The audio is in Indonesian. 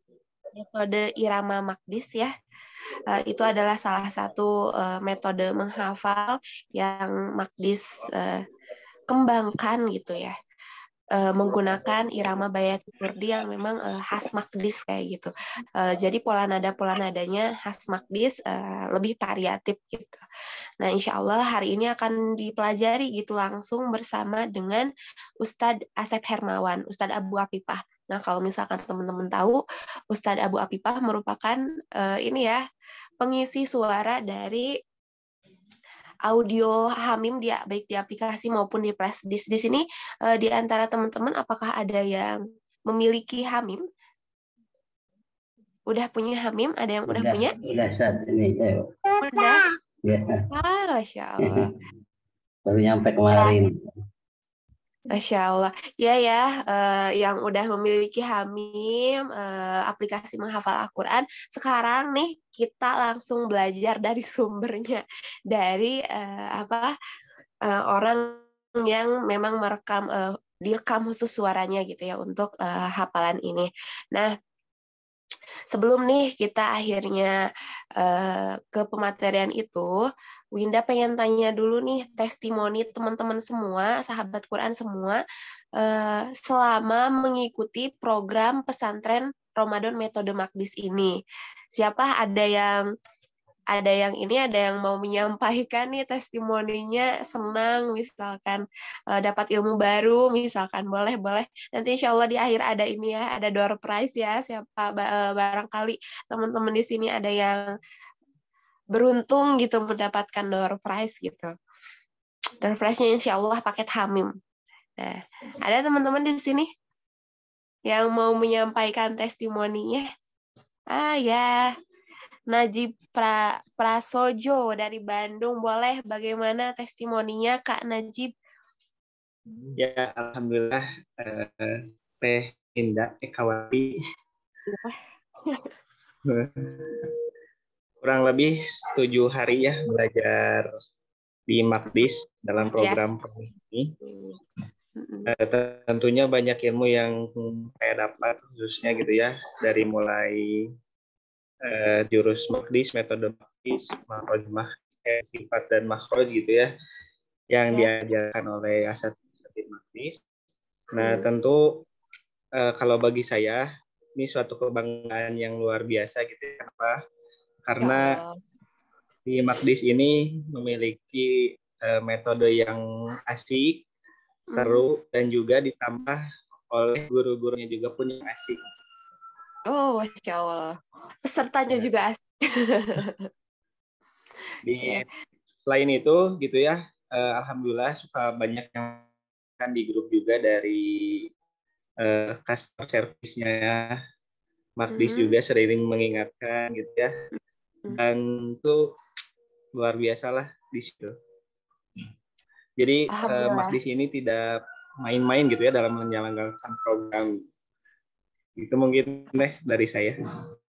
metode irama makdis ya. Uh, itu adalah salah satu uh, metode menghafal yang makdis uh, kembangkan gitu ya menggunakan irama bayat kurdi yang memang khas makdis kayak gitu. Jadi pola nada pola nadanya khas makdis lebih variatif gitu. Nah insya Allah hari ini akan dipelajari gitu langsung bersama dengan Ustadz Asep Hermawan, Ustadz Abu Apipah. Nah kalau misalkan teman-teman tahu Ustadz Abu Apipah merupakan uh, ini ya pengisi suara dari audio Hamim dia baik di aplikasi maupun di press di, di sini uh, di antara teman-teman apakah ada yang memiliki Hamim? Udah punya Hamim? Ada yang udah, udah punya? Udah saat ini. Eh. Udah. Ya. Ah, Masya Allah. Baru nyampe kemarin. Masya Allah. Ya ya, uh, yang udah memiliki Hamim, uh, aplikasi menghafal Al-Quran, sekarang nih kita langsung belajar dari sumbernya, dari uh, apa uh, orang yang memang merekam, uh, direkam khusus suaranya gitu ya untuk uh, hafalan ini. Nah, sebelum nih kita akhirnya uh, ke pematerian itu, Winda pengen tanya dulu nih testimoni teman-teman semua, sahabat Quran semua, uh, selama mengikuti program pesantren Ramadan metode Makdis ini. Siapa ada yang ada yang ini ada yang mau menyampaikan nih testimoninya? Senang misalkan uh, dapat ilmu baru misalkan boleh boleh. Nanti insya Allah di akhir ada ini ya ada door prize ya. Siapa barangkali teman-teman di sini ada yang beruntung gitu mendapatkan door prize gitu. Door prize-nya insya Allah paket Hamim. Nah, ada teman-teman di sini yang mau menyampaikan testimoninya? Ah ya, Najib pra, Prasojo dari Bandung. Boleh bagaimana testimoninya Kak Najib? Ya, Alhamdulillah. Eh, Teh Indah Ekawati. kurang lebih tujuh hari ya belajar di Makdis dalam program ya. ini. Uh, tentunya banyak ilmu yang saya dapat khususnya gitu ya dari mulai uh, jurus Makdis, metode Makdis, makroj eh, sifat dan makhroj gitu ya yang ya. diajarkan oleh Asad Makdis. Nah, hmm. tentu uh, kalau bagi saya ini suatu kebanggaan yang luar biasa gitu ya, apa karena ya. di Magdis ini memiliki uh, metode yang asik, seru, hmm. dan juga ditambah oleh guru-gurunya juga pun yang asik. Oh, masya Allah. Pesertanya ya. juga asik. di iya. selain itu, gitu ya, uh, alhamdulillah suka banyak yang kan di grup juga dari uh, customer service-nya ya. Magdis hmm. juga sering mengingatkan gitu ya. Hmm. dan itu luar biasa lah di situ. Jadi uh, Mak di sini tidak main-main gitu ya dalam menjalankan program. Itu mungkin next dari saya.